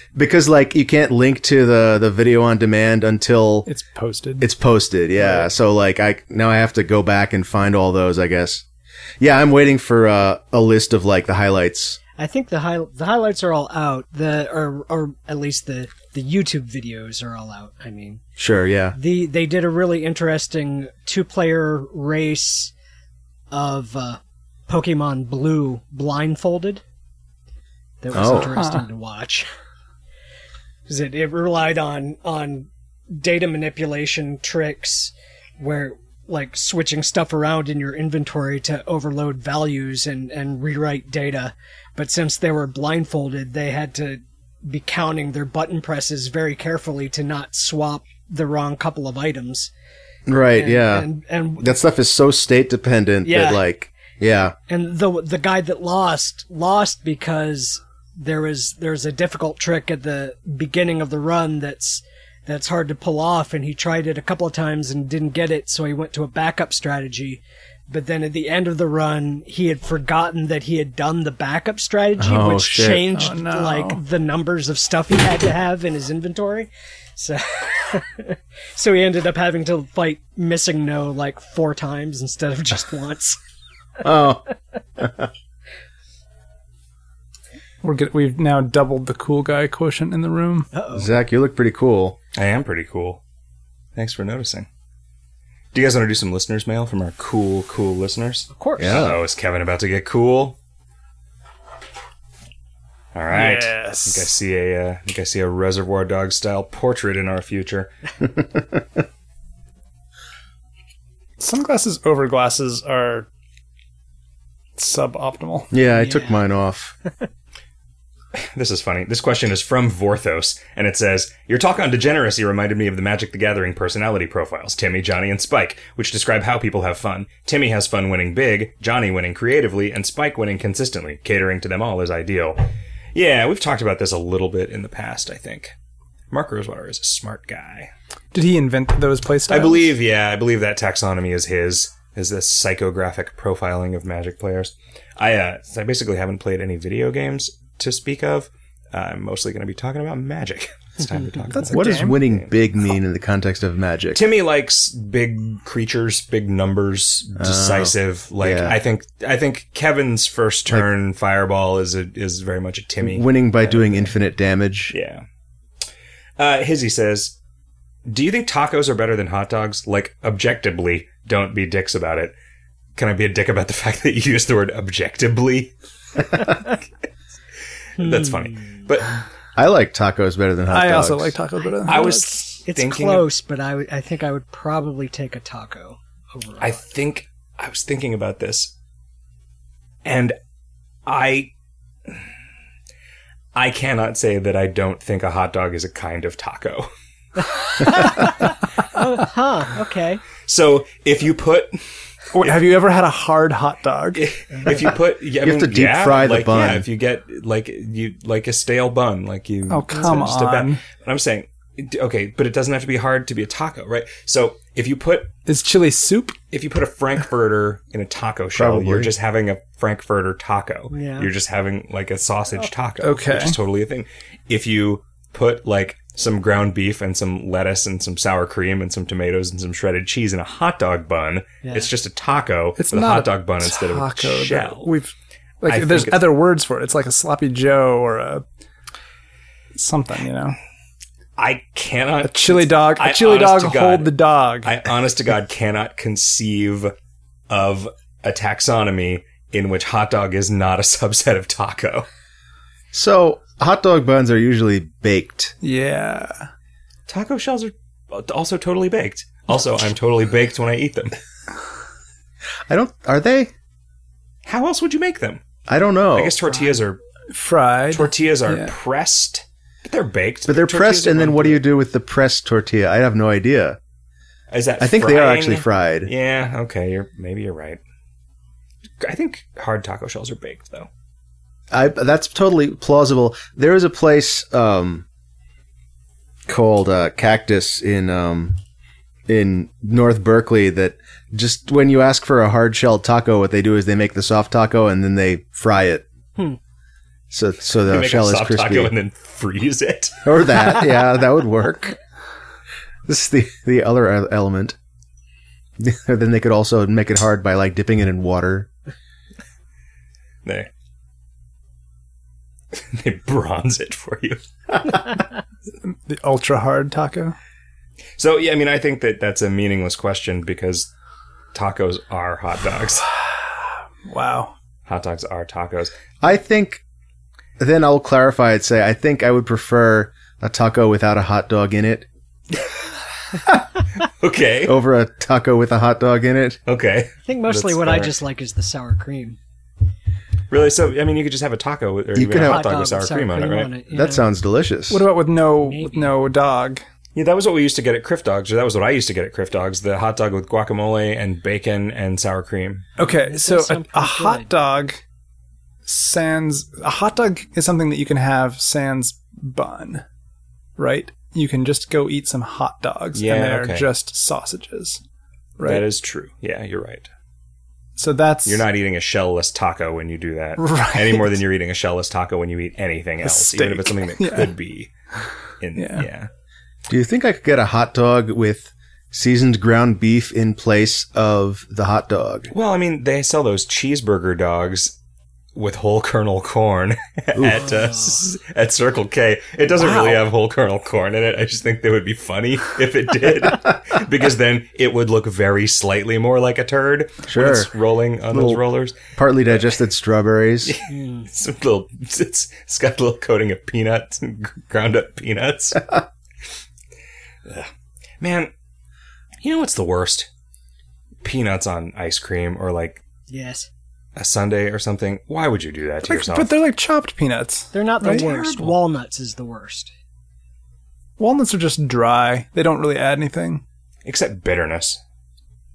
because like you can't link to the the video on demand until it's posted. it's posted. Yeah, so like I now I have to go back and find all those. I guess. Yeah, I'm waiting for uh, a list of like the highlights. I think the high, the highlights are all out. The or or at least the the YouTube videos are all out. I mean, Sure. Yeah. the they did a really interesting two player race of uh, Pokemon Blue blindfolded. That was Oh. interesting Huh. to watch because it, it relied on on data manipulation tricks where like switching stuff around in your inventory to overload values and and rewrite data but since they were blindfolded they had to be counting their button presses very carefully to not swap the wrong couple of items Right. and, yeah. and and that stuff is so state dependent Yeah. that like yeah and the the guy that lost lost because there was there's a difficult trick at the beginning of the run that's that's hard to pull off and he tried it a couple of times and didn't get it so he went to a backup strategy but then at the end of the run he had forgotten that he had done the backup strategy Oh, which shit. changed Oh, no. like the numbers of stuff he had to have in his inventory so so he ended up having to fight missing no like four times instead of just once oh We're get, we've now doubled the cool guy quotient in the room. uh-oh zach you look pretty cool I am pretty cool. Thanks for noticing. Do you guys want to do some listeners' mail from our cool, cool listeners? Of course. Yeah. Oh, is Kevin about to get cool? All right. I think I Yes. see a, uh, I think I see a Reservoir Dog style portrait in our future. Sunglasses over glasses are suboptimal. yeah i Yeah. took mine off This is funny. This question is from Vorthos, and it says, Your talk on degeneracy reminded me of the Magic the Gathering personality profiles, Timmy, Johnny, and Spike, which describe how people have fun. Timmy has fun winning big, Johnny winning creatively, and Spike winning consistently. Catering to them all is ideal. Yeah, we've talked about this a little bit in the past, I think. Mark Rosewater is a smart guy. Did he invent those playstyles? I believe, yeah, I believe that taxonomy is his. Is this psychographic profiling of Magic players? I uh, so I basically haven't played any video games to speak of. Uh, I'm mostly going to be talking about Magic. It's time to talk. about That's it. what does game. winning big mean in the context of magic Timmy likes big creatures, big numbers, decisive. like yeah. I think I think Kevin's first turn fireball is a, is very much a Timmy. winning by doing infinite damage Yeah. Uh, Hizzy says, "Do you think tacos are better than hot dogs? Like, objectively, don't be dicks about it. Can I be a dick about the fact that you used the word objectively? That's funny. But i like tacos better than hot I dogs also like tacos better. Than I hot dogs. was It's thinking. close, but I would- I think I would probably take a taco over. I think I was thinking about this, and I." I cannot say that I don't think a hot dog is a kind of taco. oh, huh. Okay. So if you put Wait, have you ever had a hard hot dog? if you put yeah, I You have to mean, deep yeah, fry the like, bun. Yeah, if you get like you like a stale bun, like you. Oh, come it's just a ba- on. But I'm saying d- okay, but it doesn't have to be hard to be a taco, right? So if you put Is chili soup? if you put a frankfurter in a taco shell, Probably. you're just having a frankfurter taco. Yeah. You're just having like a sausage taco, Okay. which is totally a thing. If you put like some ground beef and some lettuce and some sour cream and some tomatoes and some shredded cheese in a hot dog bun, Yeah. it's just a taco It's with not a hot a dog bun instead of a Taco though. shell. We've I like think there's it's- other words for it. It's like a sloppy Joe or a something, you know. I cannot A chili dog. A I- chili dog honest to God, hold the dog. I honest to God cannot conceive of a taxonomy in which hot dog is not a subset of taco. So hot dog buns are usually baked. yeah. Taco shells are also totally baked. Also, I'm totally baked when I eat them. I don't. Are they? How else would you make them? I don't know. I guess tortillas are Fried. tortillas are Yeah. pressed, but they're baked. but they're Tortillas pressed, are and then run what do through. you do with the pressed tortilla? I have no idea. Is that? I think they are frying? actually fried. Yeah. Okay. You're maybe you're right. I think hard taco shells are baked though. I that's totally plausible. There is a place um, called uh, Cactus in um, in North Berkeley that just when you ask for a hard shelled taco, what they do is they make the soft taco and then they fry it. Hmm. So so You the make shell a is soft crispy. taco and then freeze it. or that, yeah, that would work. This is the the other el- element. then they could also make it hard by like dipping it in water. They they bronze it for you. The ultra hard taco. So yeah, I mean, I think that that's a meaningless question because tacos are hot dogs. Wow. hot dogs are tacos. I think then I'll clarify and say I think I would prefer a taco without a hot dog in it Okay, over a taco with a hot dog in it. okay, I think mostly That's what I fair. just like is the sour cream. really. So I mean, you could just have a taco with- or You you could can have a have- hot dog with sour, cream, on it, right? you know? That sounds delicious. What about with no with Maybe. no dog? Yeah, that was what we used to get at Criff Dogs, or that was what I used to get at Criff Dogs: the hot dog with guacamole and bacon and sour cream. Okay, This so does a, sound a pretty hot good. dog sans a hot dog is something that you can have sans bun, right? You can just go eat some hot dogs, Yeah, and they're okay. just sausages, right? That is true. Yeah, you're right. so that's You're not eating a shellless taco when you do that Right. any more than you're eating a shellless taco when you eat anything else, even if it's steak. something that Yeah. could be. In, Yeah. yeah. Do you think I could get a hot dog with seasoned ground beef in place of the hot dog? Well, I mean, they sell those cheeseburger dogs with whole kernel corn at uh, s- at Circle K. It doesn't really have whole kernel corn in it. I just think they would be funny if it did, because then it would look very slightly more like a turd Sure. when it's rolling on those Little- rollers. Partly digested strawberries. Mm, It's a little, it's, it's got a little coating of peanuts, and gr- ground up peanuts. Ugh. Man, you know what's the worst? Peanuts on ice cream or like yes, a Sunday or something. Why would you do that to Like, yourself? but they're like chopped peanuts. they're not the Right? worst. Terrible. Walnuts is the worst. Walnuts are just dry. They don't really add anything. Except bitterness.